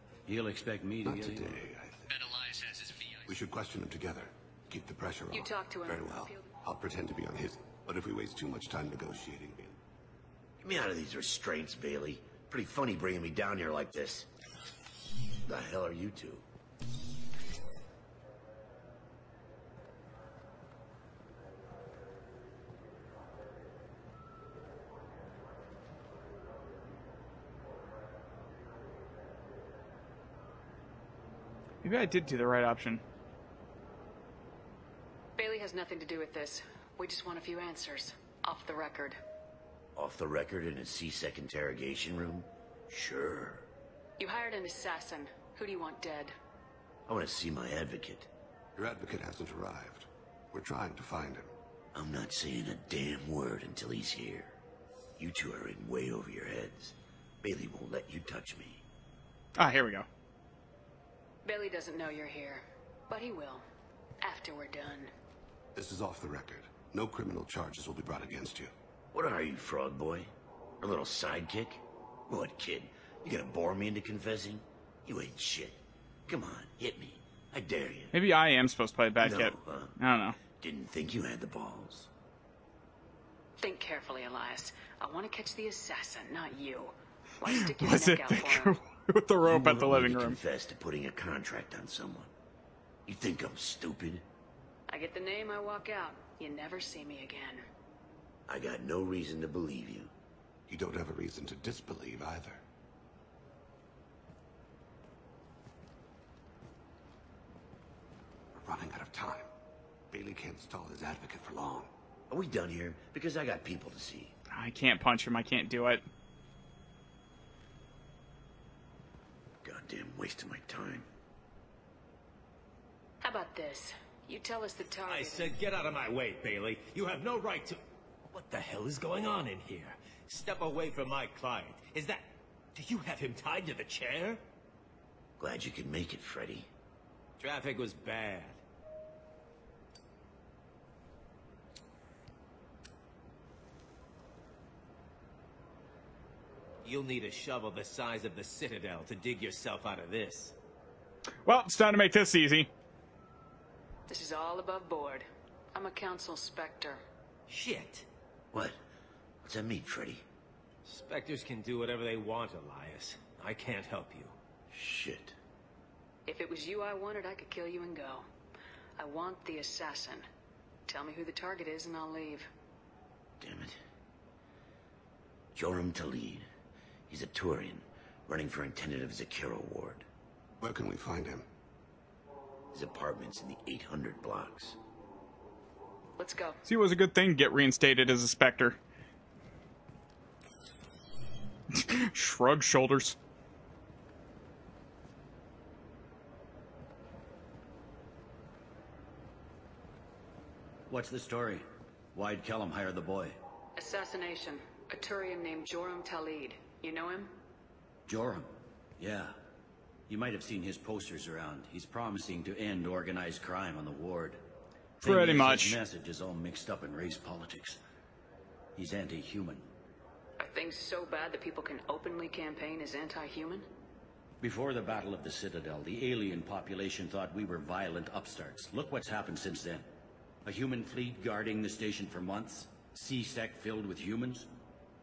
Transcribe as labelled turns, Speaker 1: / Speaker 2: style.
Speaker 1: He'll expect me to
Speaker 2: Not
Speaker 1: get
Speaker 2: today,
Speaker 1: in.
Speaker 2: I think.
Speaker 3: Bet Elias has his VI.
Speaker 2: We should question him together. Keep the pressure on.
Speaker 4: You talk to him.
Speaker 2: Very well. I'll pretend to be on his. But if we waste too much time negotiating,
Speaker 5: Get me out of these restraints, Bailey. Pretty funny bringing me down here like this. The hell are you two?
Speaker 6: Maybe I did do the right option.
Speaker 4: Bailey has nothing to do with this. We just want a few answers. Off the record.
Speaker 5: Off the record in a C-Sec interrogation room? Sure.
Speaker 4: You hired an assassin. Who do you want dead?
Speaker 5: I want to see my advocate.
Speaker 2: your advocate hasn't arrived. We're trying to find him.
Speaker 5: I'm not saying a damn word until he's here. You two are in way over your heads. Bailey won't let you touch me.
Speaker 6: Ah, here we go.
Speaker 4: Bailey doesn't know you're here. But he will. After we're done.
Speaker 2: This is off the record. No criminal charges will be brought against you.
Speaker 5: What are you, frog boy? A little sidekick? What, kid? You gonna bore me into confessing? You ain't shit. Come on, hit me. I dare you.
Speaker 6: Maybe I am supposed to play a bad
Speaker 5: No,
Speaker 6: kid.
Speaker 5: huh?
Speaker 6: I don't know.
Speaker 5: Didn't think you had the balls.
Speaker 4: Think carefully, Elias. I want to catch the assassin, not you. Why stick your
Speaker 6: Was
Speaker 4: neck out for him?
Speaker 6: With the rope
Speaker 5: You
Speaker 6: at the living
Speaker 5: to
Speaker 6: room?
Speaker 5: Confess to putting a contract on someone. You think I'm stupid?
Speaker 4: I get the name, I walk out. You never see me again.
Speaker 5: I got no reason to believe you.
Speaker 2: You don't have a reason to disbelieve either. We're running out of time. Bailey can't stall his advocate for long.
Speaker 5: Are we done here? Because I got people to see.
Speaker 6: I can't punch him. I can't do it.
Speaker 5: Goddamn waste my time.
Speaker 4: How about this? You tell us the target.
Speaker 3: I said get out of my way, Bailey. You have no right to... What the hell is going on in here? Step away from my client. Is that... Do you have him tied to the chair?
Speaker 5: Glad you could make it, Freddy.
Speaker 3: Traffic was bad. You'll need a shovel the size of the Citadel to dig yourself out of this.
Speaker 6: Well, it's time to make this easy.
Speaker 4: This is all above board. I'm a council specter.
Speaker 3: Shit.
Speaker 5: What? What's that mean, Freddy?
Speaker 3: Spectres can do whatever they want, Elias. I can't help you.
Speaker 5: Shit.
Speaker 4: If it was you I wanted, I could kill you and go. I want the assassin. Tell me who the target is and I'll leave.
Speaker 5: Damn it. Joram Talid. He's a Turian, running for intendant of Zakera Ward.
Speaker 2: Where can we find him?
Speaker 5: His apartment's in the 800 blocks.
Speaker 4: Let's go.
Speaker 6: See, it was a good thing to get reinstated as a Spectre. Shrug shoulders.
Speaker 1: What's the story? Why'd Kellum hire the boy?
Speaker 4: Assassination. A Turian named Joram Talid. You know him?
Speaker 1: Joram. Yeah. You might have seen his posters around. He's promising to end organized crime on the ward.
Speaker 6: Pretty
Speaker 1: is,
Speaker 6: much.
Speaker 1: His message is all mixed up in race politics. He's anti-human.
Speaker 4: Are things so bad that people can openly campaign as anti-human?
Speaker 1: Before the Battle of the Citadel, the alien population thought we were violent upstarts. Look what's happened since then. A human fleet guarding the station for months. C-Sec filled with humans.